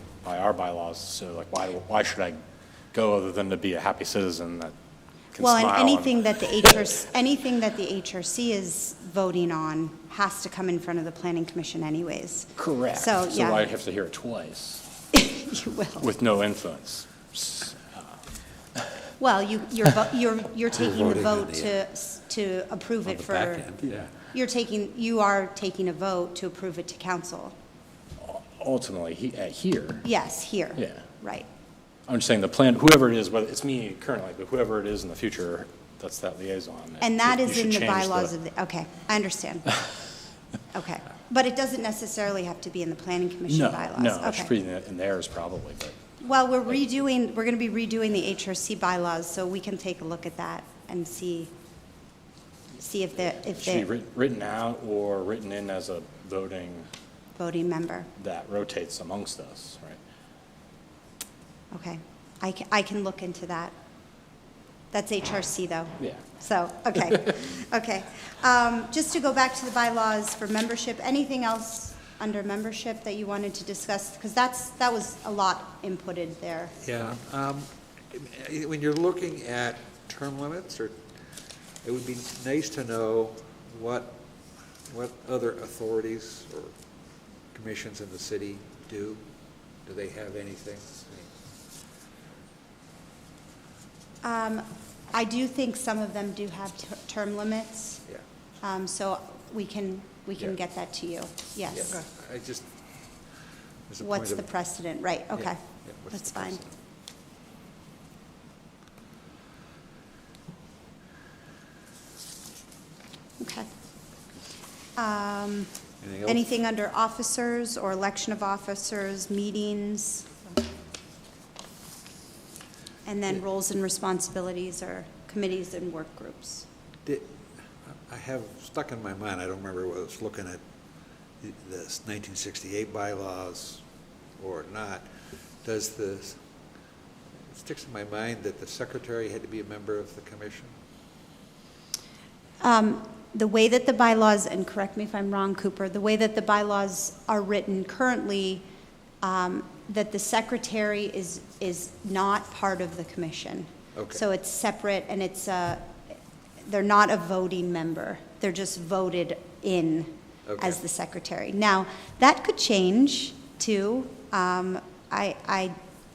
by our bylaws, so like, why, why should I go other than to be a happy citizen that can Well, smile? and and- anything that the HRC, anything that the HRC is voting on has to come in front of the planning commission anyways. Correct. So, So I yeah, have to hear it twice you will. with no influence. Well, you, you're, vo- you're, you're taking the voting on vote the, uh, to, s- to approve on it the back for, end. Yeah. you're taking, you are taking a vote to approve it to council. Ultimately, he, uh, here, Yes, here. Yeah. Right. I'm just saying the plan, whoever it is, whether it's me currently, but whoever it is in the future, that's that liaison. And that you is should in the change bylaws of the, okay, I understand. Okay, but it doesn't necessarily have to be in the planning commission No, bylaws. no, it's Okay. pretty in- in theirs probably, but Well, we're redoing, we're going to be redoing the HRC bylaws, so we can take a look at that and see, see if the, it if should be the writ- written out or written in as a voting voting member, that rotates amongst us, right? okay. I can, I can look into that. That's HRC, though. Yeah. So, okay, okay. Um, Just to go back to the bylaws for membership, anything else under membership that you wanted to discuss? Because that's, that was a lot inputted there. Yeah, um, eh, when you're looking at term limits, or, it would be nice to know what, what other authorities or commissions in the city do. Do they have anything? Um, I do think some of them do have ter- term limits. Yeah. Um, So we can, we can Yeah. get that to you, Yeah, yes. I just, there's a point What's the of- precedent, right, yeah, okay, yeah, what's that's the fine. precedent? Okay. Um, Anything else? Anything under officers or election of officers, meetings? And then roles and responsibilities or committees and work groups. Did, I have stuck in my mind, I don't remember whether it's looking at the- this 1968 bylaws or not, does the, it sticks in my mind that the secretary had to be a member of the commission? Um, The way that the bylaws, and correct me if I'm wrong, Cooper, the way that the bylaws are written currently, um, that the secretary is, is not part of the commission. Okay. So it's separate, and it's, uh, they're not a voting member. They're just voted in as Okay. the secretary. Now, that could change, too. Um, I, I,